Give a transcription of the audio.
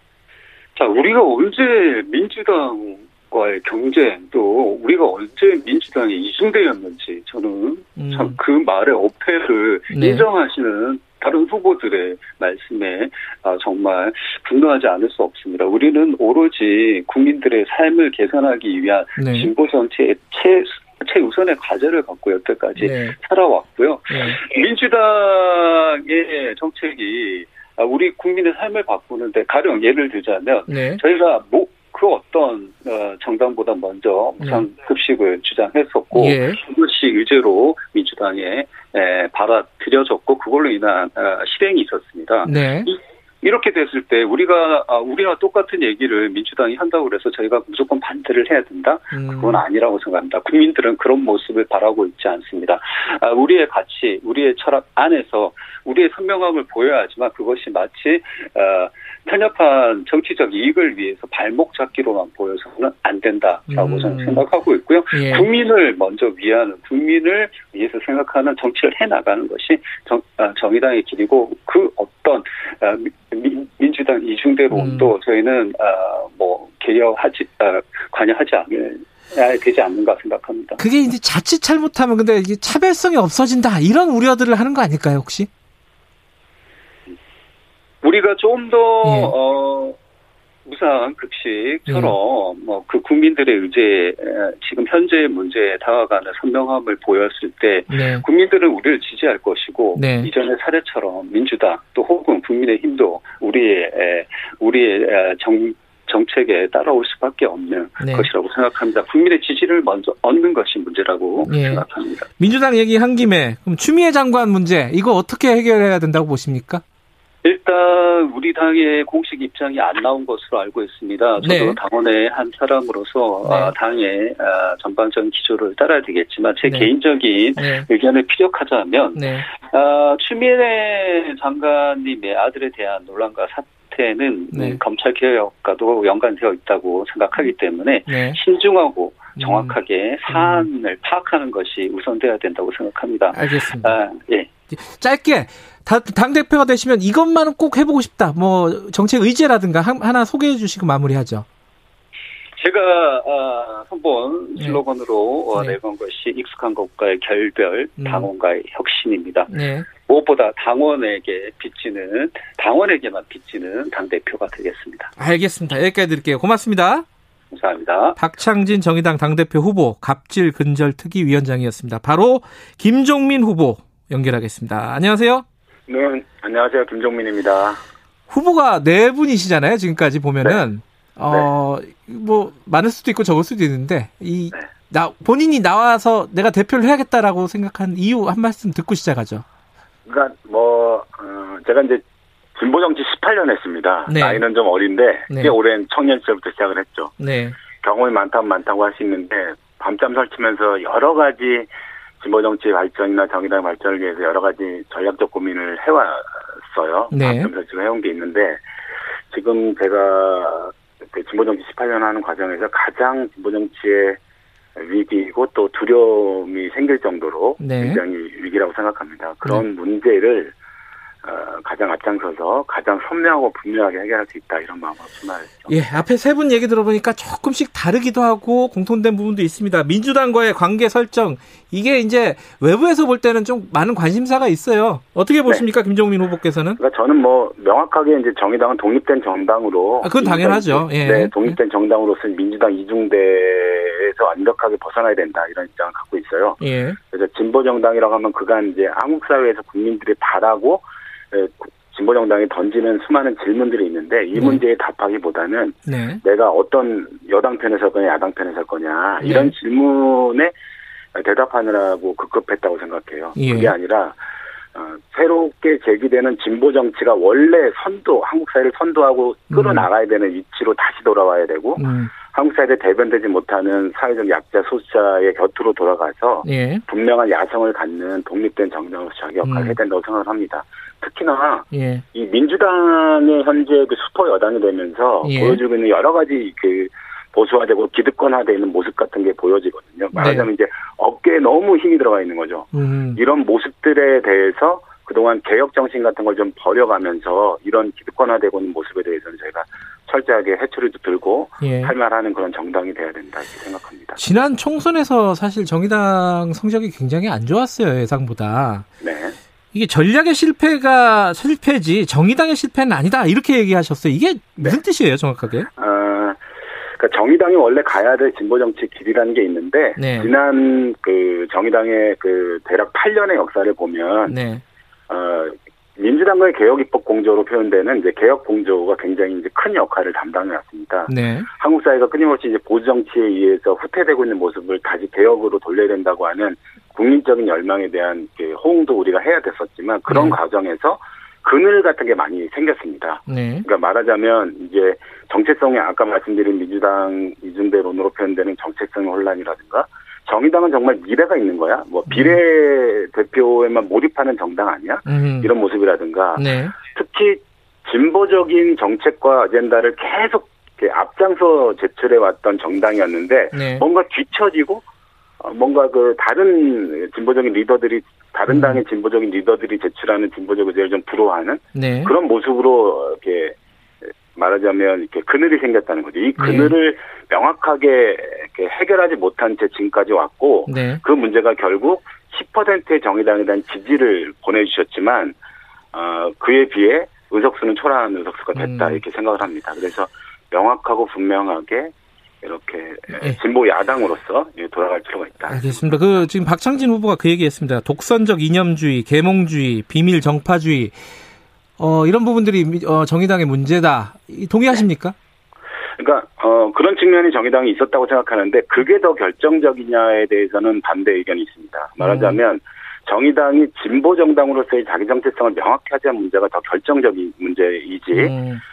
자, 우리가 언제 민주당과의 경쟁 또 우리가 언제 민주당이 이중대였는지 저는 음. 참그 말의 어폐를 네. 인정하시는 다른 후보들의 말씀에 아, 정말 분노하지 않을 수 없습니다. 우리는 오로지 국민들의 삶을 개선하기 위한 네. 진보 정치의 최 최우선의 과제를 갖고 여태까지 네. 살아왔고요. 네. 민주당의 정책이 우리 국민의 삶을 바꾸는데 가령 예를 들자면 네. 저희가 뭐, 그 어떤 어, 정당보다 먼저 무상급식을 네. 주장했었고 예. 그것이 의제로 민주당에 받아들여졌고 그걸로 인한 어, 실행이 있었습니다. 네. 이렇게 됐을 때 우리가 아, 우리와 똑같은 얘기를 민주당이 한다고 그래서 저희가 무조건 반대를 해야 된다? 음. 그건 아니라고 생각합니다. 국민들은 그런 모습을 바라고 있지 않습니다. 아, 우리의 가치, 우리의 철학 안에서 우리의 선명함을 보여야 하지만 그것이 마치 어, 편협한 정치적 이익을 위해서 발목 잡기로만 보여서는 안 된다라고 음. 저는 생각하고 있고요. 예. 국민을 먼저 위하는 국민을 위해서 생각하는 정치를 해 나가는 것이 정, 아, 정의당의 길이고 그 어떤 아, 민주당 이중대론도 음. 저희는 아, 뭐 개혁하지 관여하지 않을 되지 않는가 생각합니다. 그게 이제 자칫 잘못하면 근데 이게 차별성이 없어진다 이런 우려들을 하는 거 아닐까요 혹시? 우리가 좀더 예. 어, 무상 급식처럼 예. 뭐그 국민들의 의제 지금 현재 문제에 다가가는 선명함을 보였을 때 네. 국민들은 우리를 지지할 것이고 네. 이전의 사례처럼 민주당 또 혹은 국민의힘도 우리의 우리의 정 정책에 따라올 수밖에 없는 네. 것이라고 생각합니다. 국민의 지지를 먼저 얻는 것이 문제라고 네. 생각합니다. 민주당 얘기 한 김에 그럼 추미애 장관 문제 이거 어떻게 해결해야 된다고 보십니까? 일단 우리 당의 공식 입장이 안 나온 것으로 알고 있습니다. 저도 네. 당원의 한 사람으로서 네. 아, 당의 아, 전반적인 기조를 따라야 되겠지만 제 네. 개인적인 네. 의견을 피력하자면 네. 아, 추미애 장관님의 아들에 대한 논란과 사태 사태는 네. 검찰 개혁과도 연관되어 있다고 생각하기 때문에 네. 신중하고 음. 정확하게 음. 사안을 파악하는 것이 우선돼야 된다고 생각합니다. 알겠습니다. 아, 예. 짧게 당 대표가 되시면 이것만은 꼭 해보고 싶다. 뭐 정책 의제라든가 하나 소개해 주시고 마무리하죠. 제가 어, 한번 네. 슬로건으로 네. 내건 것이 익숙한 것과의 결별, 음. 당원과의 혁신입니다. 네. 무엇보다 당원에게 빚지는 당원에게만 빚지는 당 대표가 되겠습니다. 알겠습니다. 여기까지 드릴게요. 고맙습니다. 감사합니다. 박창진 정의당 당대표 후보 갑질 근절 특위 위원장이었습니다. 바로 김종민 후보 연결하겠습니다. 안녕하세요. 네, 안녕하세요. 김종민입니다. 후보가 네 분이시잖아요. 지금까지 보면은 네. 어, 뭐 많을 수도 있고 적을 수도 있는데 이 네. 나, 본인이 나와서 내가 대표를 해야겠다라고 생각한 이유 한 말씀 듣고 시작하죠. 그러니까 뭐 어, 제가 이제 진보 정치 18년 했습니다. 네. 나이는 좀 어린데 네. 꽤 오랜 청년 시절부터 시작을 했죠. 네. 경험이 많다면 많다고 할 수 있는데 밤잠 설치면서 여러 가지 진보 정치 발전이나 정의당 발전을 위해서 여러 가지 전략적 고민을 해왔어요. 네. 밤잠 설치고 해온 게 있는데 지금 제가 그 진보 정치 18년 하는 과정에서 가장 진보 정치의 위기이고 또 두려움이 생길 정도로 네. 굉장히 위기라고 생각합니다. 그런 네. 문제를 어, 가장 앞장서서 가장 선명하고 분명하게 해결할 수 있다 이런 마음으로 출마했죠. 예, 앞에 세 분 얘기 들어보니까 조금씩 다르기도 하고 공통된 부분도 있습니다. 민주당과의 관계 설정 이게 이제 외부에서 볼 때는 좀 많은 관심사가 있어요. 어떻게 보십니까, 네. 김종민 후보께서는? 그러니까 저는 뭐 명확하게 이제 정의당은 독립된 정당으로 아, 그건 당연하죠. 예. 네, 독립된 정당으로서 민주당 이중대에서 완벽하게 벗어나야 된다 이런 입장을 갖고 있어요. 예. 그래서 진보 정당이라고 하면 그간 이제 한국 사회에서 국민들이 바라고 예, 진보 정당이 던지는 수많은 질문들이 있는데 이 네. 문제에 답하기보다는 네. 내가 어떤 여당 편에 설 거냐 야당 편에 설 거냐 이런 네. 질문에 대답하느라고 급급했다고 생각해요. 예. 그게 아니라 어, 새롭게 제기되는 진보 정치가 원래 선도 한국 사회를 선도하고 끌어나가야 음. 되는 위치로 다시 돌아와야 되고 음. 한국 사회에 대변되지 못하는 사회적 약자 소수자의 곁으로 돌아가서 예. 분명한 야성을 갖는 독립된 정당으로서 자기 역할을 음. 해야 된다고 생각을 합니다. 특히나 예. 이 민주당의 현재 그 슈퍼 여당이 되면서 예. 보여주고 있는 여러 가지 그 보수화되고 기득권화되는 모습 같은 게 보여지거든요. 말하자면 네. 이제 어깨에 너무 힘이 들어가 있는 거죠. 음. 이런 모습들에 대해서 그동안 개혁 정신 같은 걸 좀 버려가면서 이런 기득권화되고 있는 모습에 대해서는 저희가 철저하게 해초리도 들고 예. 할말하는 그런 정당이 돼야 된다 이렇게 생각합니다. 지난 총선에서 사실 정의당 성적이 굉장히 안 좋았어요 예상보다. 네. 이게 전략의 실패가 실패지 정의당의 실패는 아니다 이렇게 얘기하셨어요. 이게 무슨 네. 뜻이에요 정확하게? 어, 그러니까 정의당이 원래 가야 될 진보 정치 길이라는 게 있는데 네. 지난 그 정의당의 그 대략 8년의 역사를 보면 네. 어, 민주당과의 개혁 입법 공조로 표현되는 이제 개혁 공조가 굉장히 이제 큰 역할을 담당해 왔습니다. 네. 한국 사회가 끊임없이 이제 보수 정치에 의해서 후퇴되고 있는 모습을 다시 개혁으로 돌려야 된다고 하는 국민적인 열망에 대한 호응도 우리가 해야 됐었지만 그런 네. 과정에서 그늘 같은 게 많이 생겼습니다. 네. 그러니까 말하자면 이제 정체성이 아까 말씀드린 민주당 이중대론으로 표현되는 정체성 혼란이라든가 정의당은 정말 미래가 있는 거야? 뭐 음. 비례 음. 대표에만 몰입하는 정당 아니야? 음. 이런 모습이라든가 네. 특히 진보적인 정책과 아젠다를 계속 앞장서 제출해 왔던 정당이었는데 네. 뭔가 뒤처지고 어, 뭔가 그 다른 진보적인 리더들이 다른 음. 당의 진보적인 리더들이 제출하는 진보적 의제를 좀 불허하는 네. 그런 모습으로 이렇게 말하자면 이렇게 그늘이 생겼다는 거죠. 이 네. 그늘을 네. 명확하게 해결하지 못한 채 지금까지 왔고 네. 그 문제가 결국 10%의 정의당에 대한 지지를 보내주셨지만 어, 그에 비해 의석수는 초라한 의석수가 됐다 음. 이렇게 생각을 합니다. 그래서 명확하고 분명하게 이렇게 네. 진보 야당으로서 돌아갈 필요가 있다. 알겠습니다. 그 지금 박창진 후보가 그 얘기했습니다. 독선적 이념주의, 계몽주의, 비밀 정파주의 어, 이런 부분들이 어, 정의당의 문제다. 동의하십니까? 그러니까 어, 그런 측면이 정의당이 있었다고 생각하는데 그게 더 결정적이냐에 대해서는 반대 의견이 있습니다. 말하자면 음. 정의당이 진보 정당으로서의 자기 정체성을 명확히 하지 않은 문제가 더 결정적인 문제이지. 음.